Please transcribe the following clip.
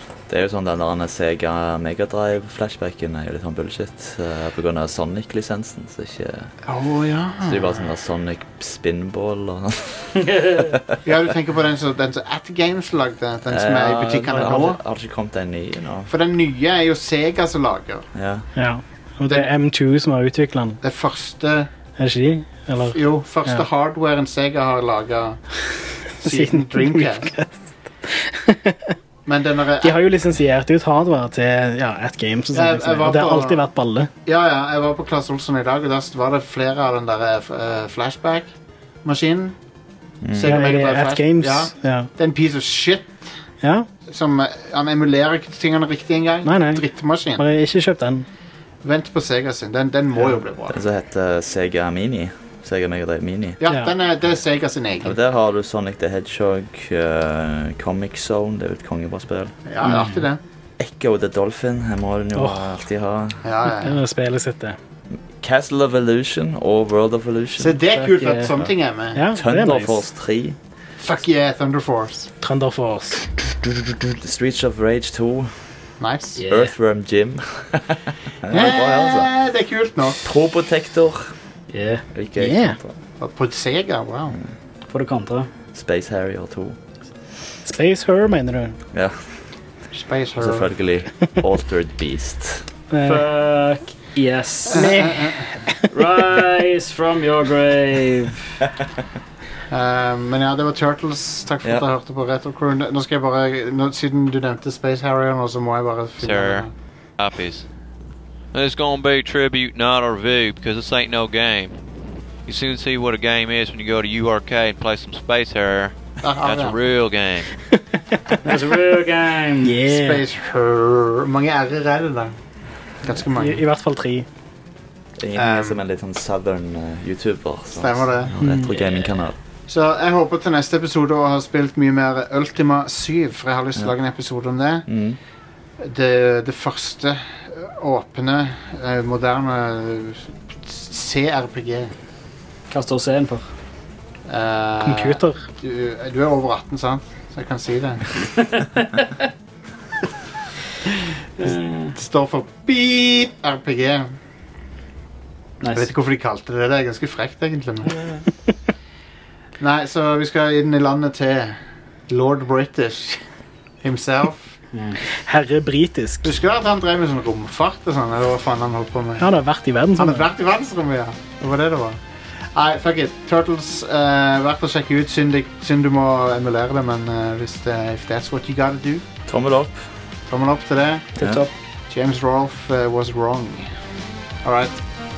Det er jo sånn den der andre Sega Megadrive-flashbacken er jo litt sånn bullshit eh, på grunn av Sonic-lisensen. Så ikke Å ja. så det er bare sånn der Sonic Spinball og sånn. ja. Du tenker på den som, den som At Games lagde, den som er i butikkene Ja, nå? Har, har det ikke kommet en ny nå? For den nye er jo Sega som lager. Ja. Ja. Og det er M2 som har utvikla den. Det første Er det ikke de? Eller Jo, første Ja. hardwaren Sega har laga siden Dreamcast. Men den derre- De har jo lisensiert ut hardware til ja, At Games. Og sånt, Jeg- jeg liksom. var Og det har på- alltid vært balle. Ja, ja, jeg var på Claes Olsson i dag, og der var det flere av den der eh, flashback-maskinen. Mm. Ja, Sega Mega i Drive At Flash- Games. Ja. Ja. Det er en piece of shit ja. som eh, Han emulerer ikke tingene riktig engang. Nei, nei. Drittmaskin. Bare ikke kjøp den. Vent på Sega sin. Den, den må jo bli bra. Den som heter Sega Mini. Sega Megadrive Mini. Ja, Ja. den er, det er Sega sin egen. Og der har du Sonic the Hedgehog, eh, Comic Zone, det er jo et kongebra spill. Ja, det er artig, det. Echo the Dolphin, her må den jo Åh. alltid ha. Ja, Det ja. er spillet sitt, det. Castle of Illusion og World of Så Illusion. det er kult at sånne ting er med. Ja, det er Thunder nice. Force 3. Fuck yeah, Thunder Force. Thunder Force. Streets of Rage 2. Nice. Yeah. Earthworm Jim. ja, bra, altså. Eh, det er kult nå. Probotector. Yeah. Ikke Yeah. sant, da. På Sega, wow. På det kontra. Space Harrier 2. Space Her, mener du? Ja, Space og Hero. selvfølgelig Altered Beast. Eh, Fuck yes. Rise from your grave. Eh, men ja, det var Turtles. Takk for Ja. at jeg hørte på Retrocrew. Nå skal jeg bare, nå, Siden du nevnte Space Harrier nå, så må jeg bare finne Sir. copies. It's gonna be tribute, not a review, because this ain't no game. You soon see what a game is when you go to URK and play some Space Harrier. Der har That's vi a den. real game. That's a real game. yeah. Space Harrier. mange r-er er det der? Ganske I, I mange. hvert fall tre. Ingen er Um, som en litt sånn southern eh, YouTuber. Så, Stemmer det. Retrogaming-kanal. Så jeg håper til neste episode å ha spilt mye mer Ultima 7, for jeg har lyst til å lage en episode om det. Mm. Det, det første åpne, eh, moderne eh, CRPG. Hva står C-en for? Eh, Computer. Du, du er over 18, sant? Så jeg kan si det. Eh, Det står for beep RPG. Jeg vet nice. ikke hvorfor de kalte det det. Det er ganske frekt, egentlig. men- Nei, så vi skal inn i landet til lord British himself. Herre britisk. Husker du at han drev med sånn romfart og sånn? Eller hva faen han holdt på med? Ja, det har vært i Han verden. Sånn. hadde vært i verdensrommet, ja. Det var det det var. Nei, fuck it. Turtles, uh, verdt å sjekke ut. Synd, det- synd du må emulere det, men eh, hvis det, if that's what you gotta do, Tommel opp. tommel opp til det. Tipp topp. James Rolfe eh, was wrong. All right.